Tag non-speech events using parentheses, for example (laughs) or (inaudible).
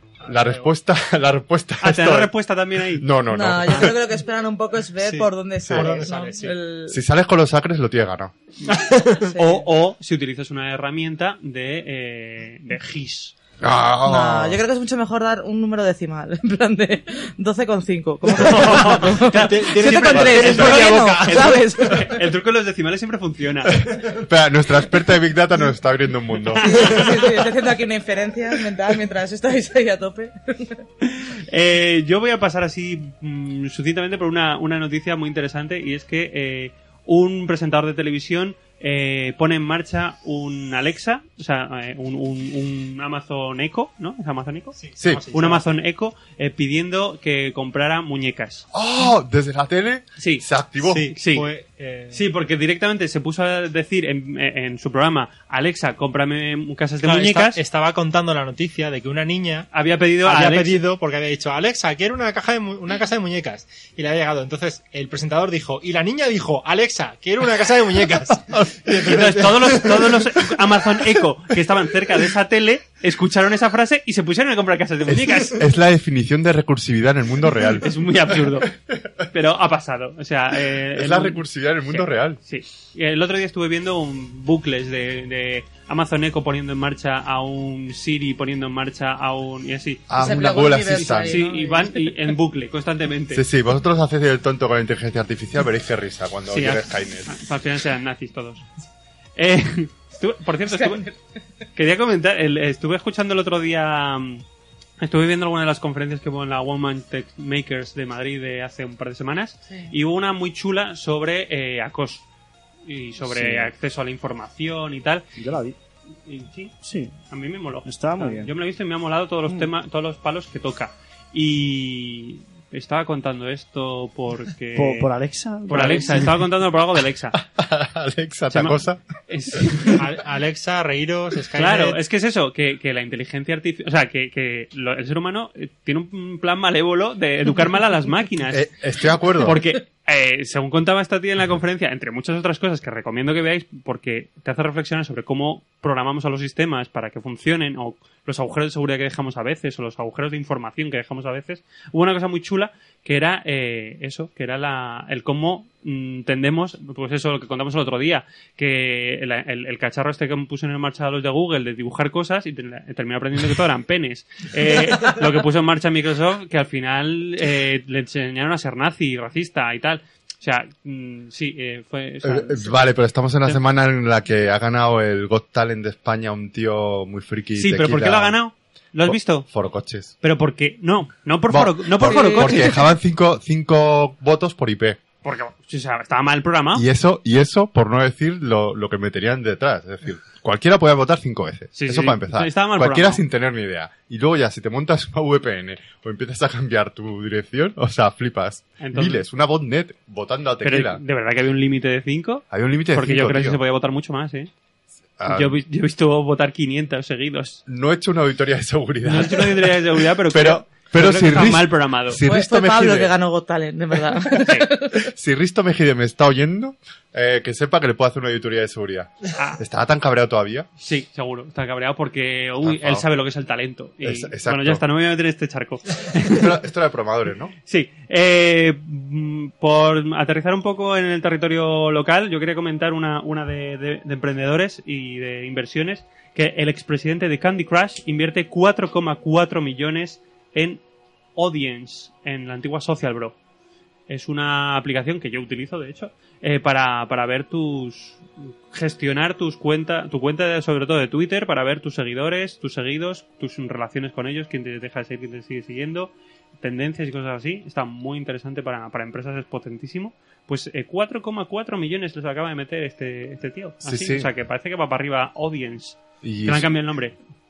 La respuesta, (laughs) la respuesta a Ah, ¿te da esto- la respuesta también ahí? No, no, no. yo creo que lo que esperan un poco es ver Sí, por dónde sí. sale. Por dónde ¿no? sale, sí. El- Si sales con los acres, lo tienes ganado. sí. O, o si utilizas una herramienta de, eh, de GIS. Ah. No, yo creo que es mucho mejor dar un número decimal, (laughs) en plan de 12,5. como que- El 7,3, truco- ¿por qué no? (laughs) el ¿Sabes? truco- el truco de los decimales siempre funciona. Espera, nuestra experta de Big Data nos está abriendo un (laughs) mundo. Sí, sí, sí, estoy haciendo aquí una inferencia mental mientras estáis ahí a tope. Eh, yo voy a pasar así mm, sucintamente por una, una noticia muy interesante y es que eh, un presentador de televisión eh, pone en marcha un Alexa, o sea, eh, un, un- un Amazon Echo, ¿no? ¿Es Amazon Echo? Sí, algo así, Un sí. Amazon Echo eh, pidiendo que comprara muñecas. ¡Oh! Desde la tele Sí. se activó. Sí, Sí. fue, eh, Sí, porque directamente se puso a decir en, en su programa, Alexa, cómprame casas de claro, muñecas. esta- estaba contando la noticia de que una niña Había pedido a había Alexa- pedido, porque había dicho, Alexa, quiero una, caja de mu- una casa de muñecas. Y le había llegado. Entonces el presentador dijo, y la niña dijo, Alexa, quiero una casa de muñecas. Y Y entonces- (laughs) entonces todos los, todos los Amazon Echo que estaban cerca de esa tele escucharon esa frase y se pusieron a comprar casas de Es, muñecas. es la definición de recursividad en el mundo real. Es muy absurdo. Pero ha pasado. O sea, eh, Es el- la recursividad en el mundo Sí. real. Sí. Y El otro día estuve viendo un bucles de, de Amazon Echo poniendo en marcha a un Siri poniendo en marcha a un. y así. Ah, Se una plegó Google Pues el universo Assistant. ahí. Sí, y van y- en bucle constantemente. Sí, sí, vosotros hacéis el tonto con la inteligencia artificial, veréis qué risa cuando Sí, ah. quieres al- Skynet. al- Al final serán nazis todos. Eh, (laughs) estuve- por cierto, (laughs) estuve- quería comentar, el- estuve escuchando el otro día, mm, estuve viendo alguna de las conferencias que hubo en la Woman Tech Makers de Madrid de hace un par de semanas y hubo una muy chula sobre eh, acoso y sobre Sí. acceso a la información y tal. Yo la vi. Y sí, Sí. a mí me moló. Estaba muy O sea, bien. Mm. Yo me lo he visto y me ha molado todos los temas, todos los palos que toca. Y estaba contando esto porque Por, por Alexa. por Alexa, estaba contando por algo de Alexa. (laughs) Alexa, Se ¿esta me- cosa? Eh, Sí. (laughs) Al- Alexa, reíros, Skynet. Claro, es que es eso, que, que la inteligencia artificial, o sea, que, que lo- el ser humano eh, tiene un plan malévolo de educar mal a las máquinas. Eh, estoy de acuerdo. Porque, eh, según contaba esta tía en la conferencia, entre muchas otras cosas que recomiendo que veáis, porque te hace reflexionar sobre cómo programamos a los sistemas para que funcionen, o los agujeros de seguridad que dejamos a veces, o los agujeros de información que dejamos a veces, hubo una cosa muy chula que era eh, eso, que era la, el cómo mm, tendemos, pues eso, lo que contamos el otro día, que el, el- el cacharro este que puso en marcha los de Google de dibujar cosas y ten- terminó aprendiendo que todo eran penes. Eh, lo que puso en marcha Microsoft, que al final eh, le enseñaron a ser nazi, racista y tal. O sea, mm, sí, eh, fue... o sea, Eh, eh, Vale, pero estamos en la Sí. semana en la que ha ganado el Got Talent de España un tío muy friki. sí, pero ¿por qué tequila. lo ha ganado? ¿Lo has Por- visto? Por coches. Pero porque... No, no por, Bo- foro, no por, por- foro Porque coches. dejaban cinco, cinco votos por IP. Porque, o sea, estaba mal programado. Y eso, y eso, por no decir lo, lo que meterían detrás. Es decir, cualquiera puede votar cinco veces. Sí, eso sí, para empezar. estaba mal cualquiera programado. sin tener ni idea. Y luego ya, si te montas una VPN o empiezas a cambiar tu dirección, o sea, flipas. Entonces- Miles, una botnet votando a tequila. Pero, ¿de verdad que había un límite de 5? Había un límite de Porque yo cinco, creo que tío. se podía votar mucho más, ¿eh? Ah, Yo, vi- yo he visto votar 500 seguidos. No he hecho una auditoría de seguridad. No es una teoría de seguridad, pero, Pero- creo- pero creo que si está Riz- mal programado. si Fue, Risto fue Pablo Mejide- que ganó Got Talent, de (laughs) verdad. Si Risto Mejide me está oyendo, eh, que sepa que le puedo hacer una auditoría de seguridad. Ah, ¿Estaba tan cabreado todavía? sí, seguro. Está cabreado porque uy, Está él enfadado. sabe lo que es el talento. Y, Es- exacto. bueno, ya está, no me voy a meter en este charco. Esto era, esto era de programadores, ¿no? (laughs) Sí, eh, mm, por aterrizar un poco en el territorio local, yo quería comentar una, una de, de- de emprendedores y de inversiones, que el expresidente de Candy Crush invierte 4,4 millones en Audience, en la antigua Social Bro. Es una aplicación que yo utilizo, de hecho, eh, para, para ver tus... gestionar tus cuenta, tu cuenta de- sobre todo de Twitter, para ver tus seguidores, tus seguidos, tus relaciones con ellos, quién te deja de seguir, quién te sigue siguiendo, tendencias y cosas así. Está muy interesante para, para empresas, es potentísimo. Pues eh, 4,4 millones les acaba de meter este, este tío. Sí, Así, sí. O sea, que parece que va para arriba Audience. Que Y le han cambiado el nombre.